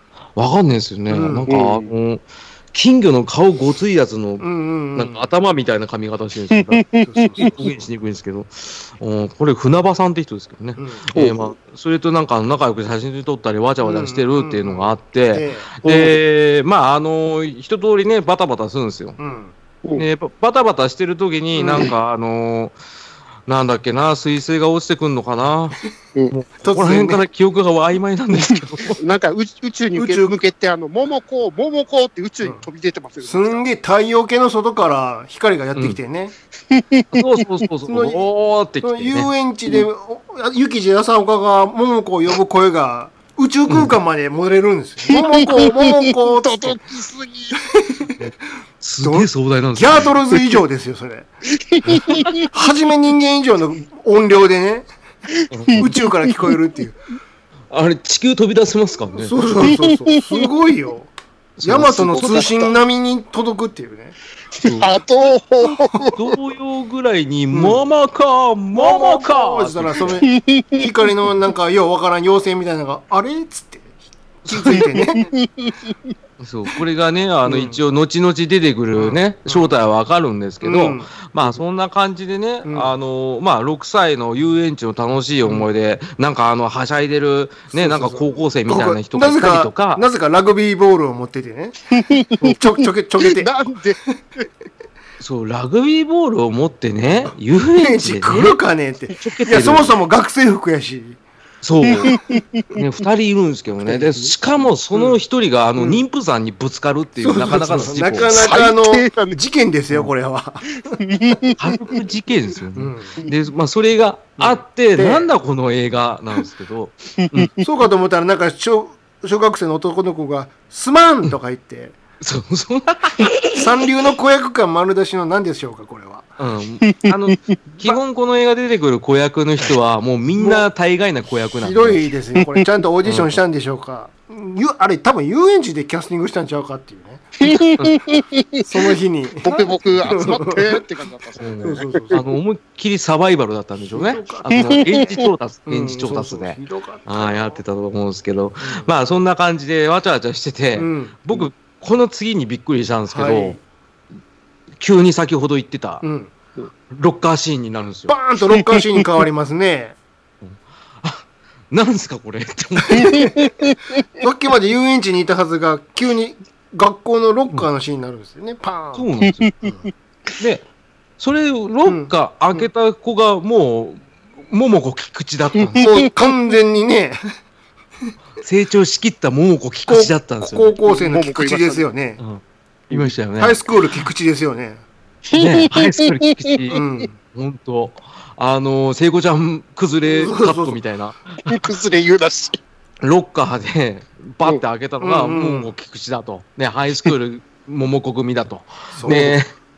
わかんないですよね。うんなんか、うんあの金魚の顔ごついやつのう、んうんうなんん。か頭みたいな髪型してるんですそうそうそう よ。表現しにくいんですけど、うんこれ船場さんって人ですけどね。うんえーまあ、それとなんか仲良く写真撮ったりわちゃわちゃしてるっていうのがあって、でで、まあ、あの、一通りね、バタバタするんですよ。うんね、ババタバタしてる時に、なんか、あのーなんだっけな、彗星が落ちてくんのかな、ここ突ら然辺かねら記憶が曖昧なんですけど、なんか宇宇宙に向け宇宙向けて、あの、桃子、桃子って宇宙に飛び出てますよね。すんげえ太陽系の外から光がやってきてね、そうそうそうそう、 そのおーってそきのて、ね、遊園地で、お雪地朝岡が桃子を呼ぶ声が宇宙空間まで戻れるんですよ。桃子、桃子って言って届きすぎ。すげえ壮大なんですギよ。ャートルズ以上ですよ、それ。はじめ人間以上の音量でね、宇宙から聞こえるっていう。あれ、地球飛び出せますからね。そうそうそうそう。すごいよ。そうヤマトの通信並みに届くっていうね。あと、同様ぐらいに、ママか、ママかそしたら、その、光のなんか、ようわからん妖精みたいなのが、あれっつって、気づいてね。そう、これがね、あの、うん一応、後々出てくるね、うん正体はわかるんですけど、うんまあ、そんな感じでね、うんあの、まあ、6歳の遊園地の楽しい思い出、なんか、あの、はしゃいでる、ね、なんか高校生みたいな人がないぜたりとかか、、なぜかラグビーボールを持っててね。ちょ、ちょけ、ちょけて。なんで、そう、ラグビーボールを持ってね、遊ベ園ン地チでね、 来るかねって。いや、そもそも学生服やし。 そう。ね、二人いるんですけどね。で、しかもその一人が、あの、うん妊婦さんにぶつかるっていう、なかなかの事なか故。なかの最低だね事件ですよ、これは。軽く事件ですようね。んで、まあ、それがあって、でなんだこの映画なんですけ ど、そうかと思ったら、なんか、小、小学生の男の子が、すまんとか言って、そ、そん三流の子役感丸出しの何でしょうか、これは。うん、あ の、基本この映画出てくる子役の人は、もうみんな大概な子役なんひで。どいです ね、これ、ちゃんとオーディションしたんでしょうか、ゆあれ、多分遊園地でキャスティングしたんちゃうかっていうね、その 日に、僕僕集まってって感じだったんですうよ。んそうそうそうあの、思いっきりサバイバルだったんでしょうね。あの、現地調達、現地調達うんそうそうで。ひどかったああ、やってたと思うんですけど、まあ、そんな感じでわちゃわちゃしてて、うん僕、この次にびっくりしたんですけど、はい急に先ほど言ってたう、ん、ロッカーシーンになるんですよ。バーンとロッカーシーンに変わりますね、 なんすか、これって思ってさっきまで遊園地にいたはずが、急に学校のロッカーのシーンになるんですよね、パそーうン。なんですよ。で、それ、ロッカー開けた子がもう、桃子菊池だったんですよ。もう完全にね、成長しきった桃子菊池だったんですよ、高ね。校生の菊池ですよねう、んいましたよね。ハイスクール菊池ですよね、ねハイスクール菊池 う。ん、本当あの、聖子ちゃん崩れカットみたいな。崩れ言うだし。ロッカーでバッて開けたのが、うんうんうんもう菊池だと。ね、ハイスクール 桃子組だと。そうね